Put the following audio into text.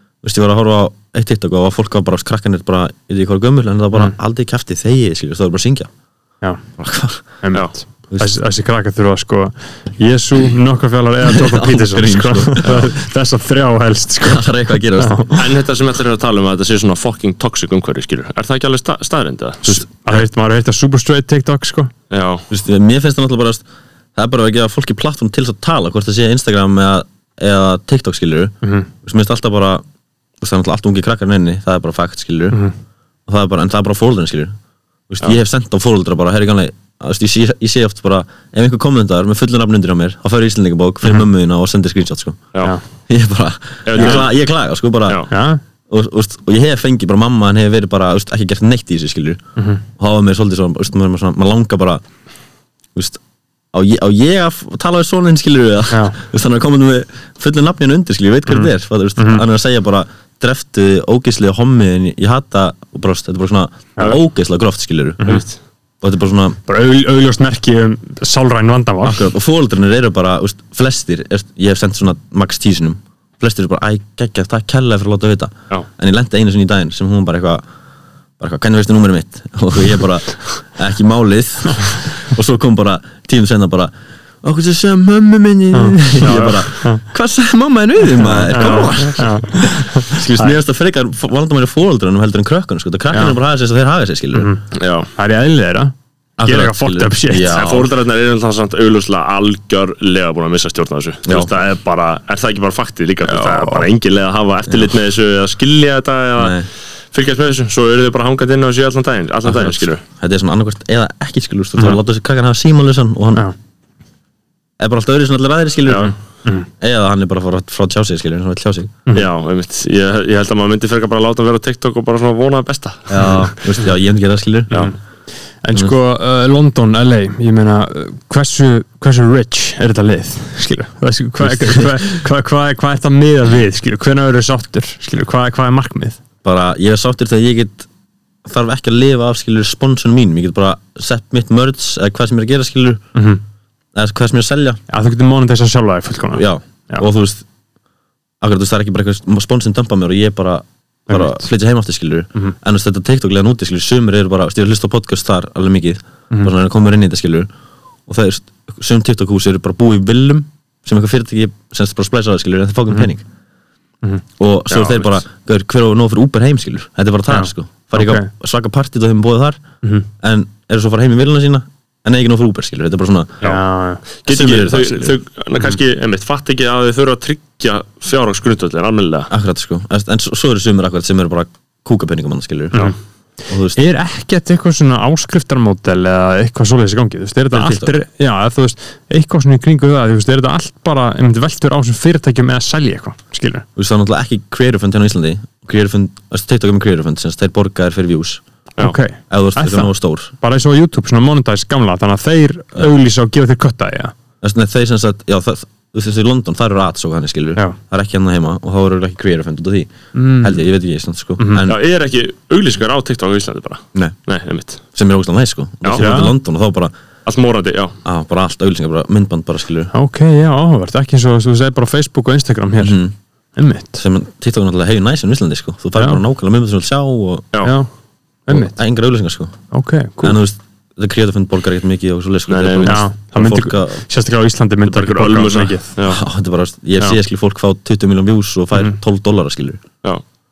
Þú veist, ég var að horfa á eitt eitt og var fólk að bara krakkanir bara, ég veit ekki hvað er gömul en það bara aldrei kæfti þegi, skilur, það var bara að syngja Já, bara hvað, einmitt Veist- Þessi þessi krakkar þurfa sko Jésu, nokkar fjallar eða Tóka Pítursson Grín, sko. sko. Þess að þrjá helst sko. það er eitthvað að gera veist. En þetta sem þetta er að tala um að þetta sé svona fucking toxic umhverfi, skilur Er það ekki alveg sta staðrind, eða? Maður heitt- maður heitt að Super Straight TikTok sko. Já, Þú veist, mér finnst það náttúrulega bara veist, það er bara að gefa fólki plattform til þess að tala hvort það sé Instagram eða, eða TikTok skilur mm Mhm. -hmm. mér finnst alltaf bara þú veist, það er náttúrulega allt ungi krakkar inni það er bara fakt skilur Mhm. og það er bara, en það er bara fóröldurinn skilur veist, ég hef sendt á fóröldra bara herri ganlega Veist, ég, sé, ég sé oft bara, ef einhver kommentar með fullu nafn undir á mér, þá fer ég íslendingabók fyrir mm mömmuðina og sendir screenshot sko. Mhm. já, já, ég er bara, Já, ég, já. kla, ég klaga sko, bara, já, Já, og, og, veist, og ég hef fengið bara mamma hann hefur verið bara veist, ekki gert neitt í þessu skilur og það var mér svolítið svona, veist, maður, maður svona maður langar bara veist, á, ég, á ég að f- tala við svona hinn skilur við Já. þannig að komin með fullu nafninu undir skilur ég veit hver þetta er fattar, veist, hann er að segja bara dreftu ógeislega hommiðin ég hata og brost þetta er bara svona ógeislega gróft skilur Einmitt. og þetta er bara svona bara augl- augljóst merki um sálræn vandamál Akkurat, og fóreldrinir eru bara, veist, flestir er, ég hef sendt svona max tísinum flestir eru bara, æ, geggja, það er kellaði fyrir að láta vita Já. en ég lendi einu sinni í daginn sem hún bara eitthvað bara eitthvað, hvernig veistu númerið mitt og ég bara, ekki málið og svo kom bara, tíum senna bara okkur sem segja mömmu minni ég bara, hvað sagði mamma henni við þig maður, come on skilvist, mér finnst það frekar vandamæri fóreldrinum heldur en krökkunum, sko, það Já. krakkanum bara hafa sér þess að þeir hafa sér, skilur já. Það er í eðlið þeirra Gera Akkurat, eitthvað fucked skilur. up shit Já. En fóreldrarnar eru þannig samt augljóslega algjörlega búin að missa stjórn á þessu Þú Já. veist, það er bara, er það ekki bara faktið líka Þú veist, það er bara engin leið að hafa eftirlit með þessu eða skilja þetta eða Nei. fylgjast með þessu svo eru þau bara hangandi inn á þessu í allan daginn allan daginn, skilju þetta er Mm. svona annarkvært eða ekki skilur þú veist, þá láta þessi krakkan hafa símalösan og hann Já. er bara alltaf öðru sem allir aðri skilur Já. eða hann er bara frá, frá tjá sig skilur sem vill tjá sig Já, einmitt, ég, ég held að maður myndi frekar bara láta hann vera á TikTok og bara svona vona það besta já, þú veist, já, ég myndi gera það skilur já. En sko, uh, London, LA, ég meina, uh, hversu, hversu rich er þetta lið, skilju? Hvað hva, hva, hva, hva, hva er þetta miða við, skilju? Hvernig eru sáttur, skilju? Hvað hva er markmið? bara ég er sáttur þegar ég get þarf ekki að lifa af skilur sponsun mín ég get bara sett mitt mörds eða hvað sem ég er að gera skilur Mhm. eða hvað sem ég er að selja Að þú getur mónið þess að sjálfa þig fullkomna. já. Já. og þú veist akkurat, þú veist, það er ekki bara eitthvað sponsin dömpa mér og ég bara bara Einmitt. Mhm. flytja heim aftur skilur en þú veist, þetta TikTok leðan úti skilur sumir eru bara, þú veist, ég hlusta á podcast þar alveg mikið Mhm. bara svona komur inn í þetta skilur og það er, sum TikTok hús eru bara búið í villum sem eitthvað fyrirtæki sem þetta bara splæsa á það skilur en það fá ekki Mhm. pening og Já, svo eru þeir bara, gaur, hver á nóg fyrir Uber heim skilur þetta er bara það Já. sko, fara ekki Ok. Mhm. á svaka partít og þeim bóðið þar en eru svo að fara heim í villuna sína en eiga nóg fyrir Uber skilur, þetta er bara svona Já, Get Sumir ekki, eru það, þau, skilur. þau, þau kannski, Mhm. einmitt, fatt ekki að þau þurfa að tryggja fjárhagsgrundvöldin almennilega akkurat sko, en en svo svo eru sumir akkurat sem eru bara kúkapenningum annars skilur Já. og þú veist, Er ekkert eitthvað svona áskriftarmódel eða eitthvað svoleiðis í gangi, þú veist, er þetta Fyrir allt, TikTok? er, já, eða þú veist, eitthvað svona í kringu það, þú veist, er þetta allt bara, einmitt, veltur á þessum fyrirtækjum eða selja eitthvað, skilju? þú veist það er náttúrulega ekki creator fund hérna á Íslandi creator fund, þú veist, TikTok er með creator fund sem sagt, þeir borgaðir fyrir views Já. Ok. ef þú veist Er þeir það? náðu stór Bara eins og á YouTube, svona monetize gamla, þannig að þeir auglýsa og gefa þeir kötta, já. Þess vegna þeir sem sagt, já, það, þú veist þessi í London, það eru ads og hannig skilur Já. það er ekki hann heima og þá eru ekki creator fund út af því mm. held ég, ég veit ekki, svona, sko en, Já, er ekki auglýsingar á TikTok á Íslandi bara nei, Nei, einmitt, sem er ógæslega næ sko og Já. það er Já. í London og þá bara, allt morandi, já á, bara allt auðlýsingar, bara myndband bara skilur Ok, já, áhugavert, ekki eins og þú segir bara á Facebook og Instagram hér Mhm. mm. Einmitt sem TikTok er náttúrulega hefur næsinn í Íslandi sko þú Já. fær bara nákvæmlega myndband sem þú vilt sjá og, Já. Já, einmitt, og engar auðlýsingar sko ok, cool en þú veist, þetta creator fund borgar ekkert mikið og svo sko, Nei, þetta er nei, bara, Já, veist, það myndi, fólk að- sérstaklega á Íslandi myndi ekki borga Ölmusa. mikið. Já, Já, þetta er bara, ég sé skilur fólk fá 20 miljón views og fær Mhm. 12 dólarar skilur já